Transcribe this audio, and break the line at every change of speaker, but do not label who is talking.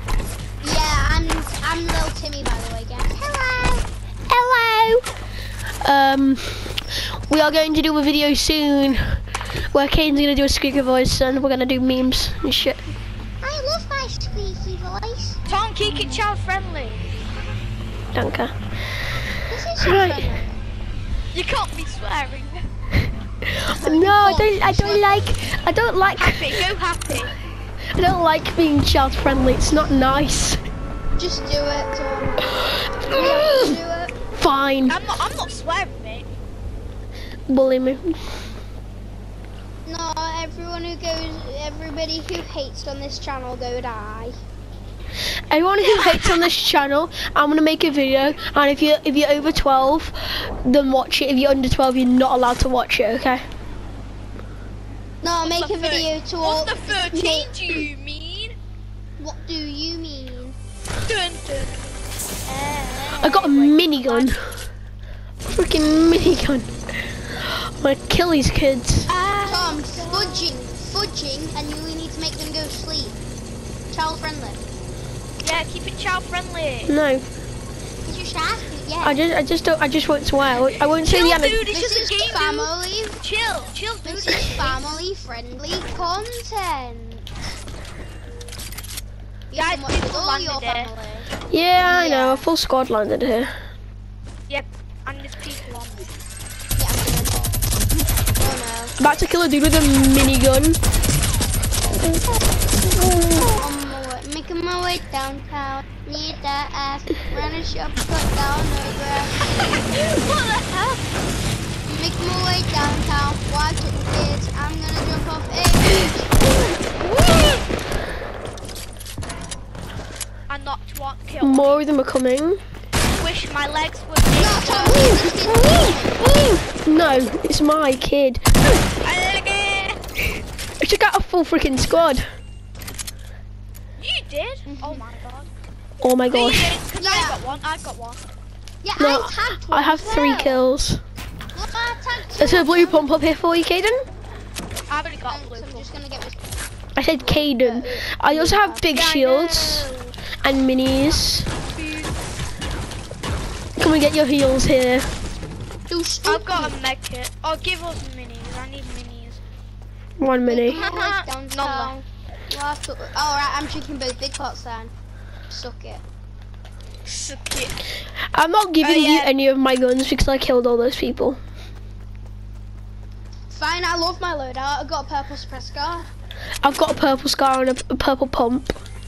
Yeah, I'm I'm little Timmy by the way, guys. Hello.
Hello. Um, we are going to do a video soon where Kane's gonna do a squeaky voice and we're gonna do memes and shit.
I love my squeaky voice.
Tom, keep it child friendly.
Danke.
This is
Right.
friendly.
You can't be swearing.
No, I don't. I don't like. I don't like.
Happy, go happy.
I don't like being child friendly. It's not nice.
Just do it, Tom. Do it.
Fine.
I'm not. I'm not swearing, mate.
Bully me.
No, everyone who goes, everybody who hates on this channel, go die.
Everyone who hates on this channel, I'm gonna make a video, and if you if you're over 12, then watch it. If you're under 12, you're not allowed to watch it. Okay?
No, I'll make a video to all.
What's the 13 do you mean?
What do you mean?
Dun, dun.
I got a minigun. Freaking minigun. I'm gonna kill these kids.
Tom, fudging, fudging, and you need to make them go sleep. Child friendly.
Yeah, keep it child friendly.
No,
Did you should ask me? Yeah.
I just I just don't. I just won't swear. I won't- I won't say the other.
dude. It's
this
just
is
a game, dude.
family.
Chill, chill, dude.
This is family friendly content. You
Guys, people landed
your
there.
family.
Yeah, I know. A full squad landed here.
Yep, and there's people on there.
Yeah, I'm gonna. Oh
About to kill a dude with a minigun.
Oh, no. On my way, making my way downtown. Need that ass. Running shop, cut down over.
what the hell?
Making my way downtown. Watching kids. I'm gonna jump off a.
I knocked one kill.
More of them are coming.
Wish my legs were
No, Tom, this kid.
No, it's my kid.
big.
I took out a full freaking squad.
You did? Mm-hmm. Oh my god.
Oh my
god. you
gosh.
didn't, 'cause
Yeah.
I got one. I got one.
Yeah,
No,
I tagged one
I have
as
three
well.
kills.
Look, I tagged
There's
two
a blue pump up here for you, Caden.
I've already got
Thanks,
blue.
I'm just gonna get this.
I said Caden. I also have big shields and minis. Can we get your heals here?
Do
I've got a med kit. Oh, give us minis. I need minis.
One mini.
downtown.
None
We'll have to. Alright, I'm drinking both big pots then. Suck it.
Suck it.
I'm not giving
Oh,
you any of my guns because I killed all those people.
Fine, I love my loadout. I've got a purple suppress car.
I've got a purple scar and a, a purple pump.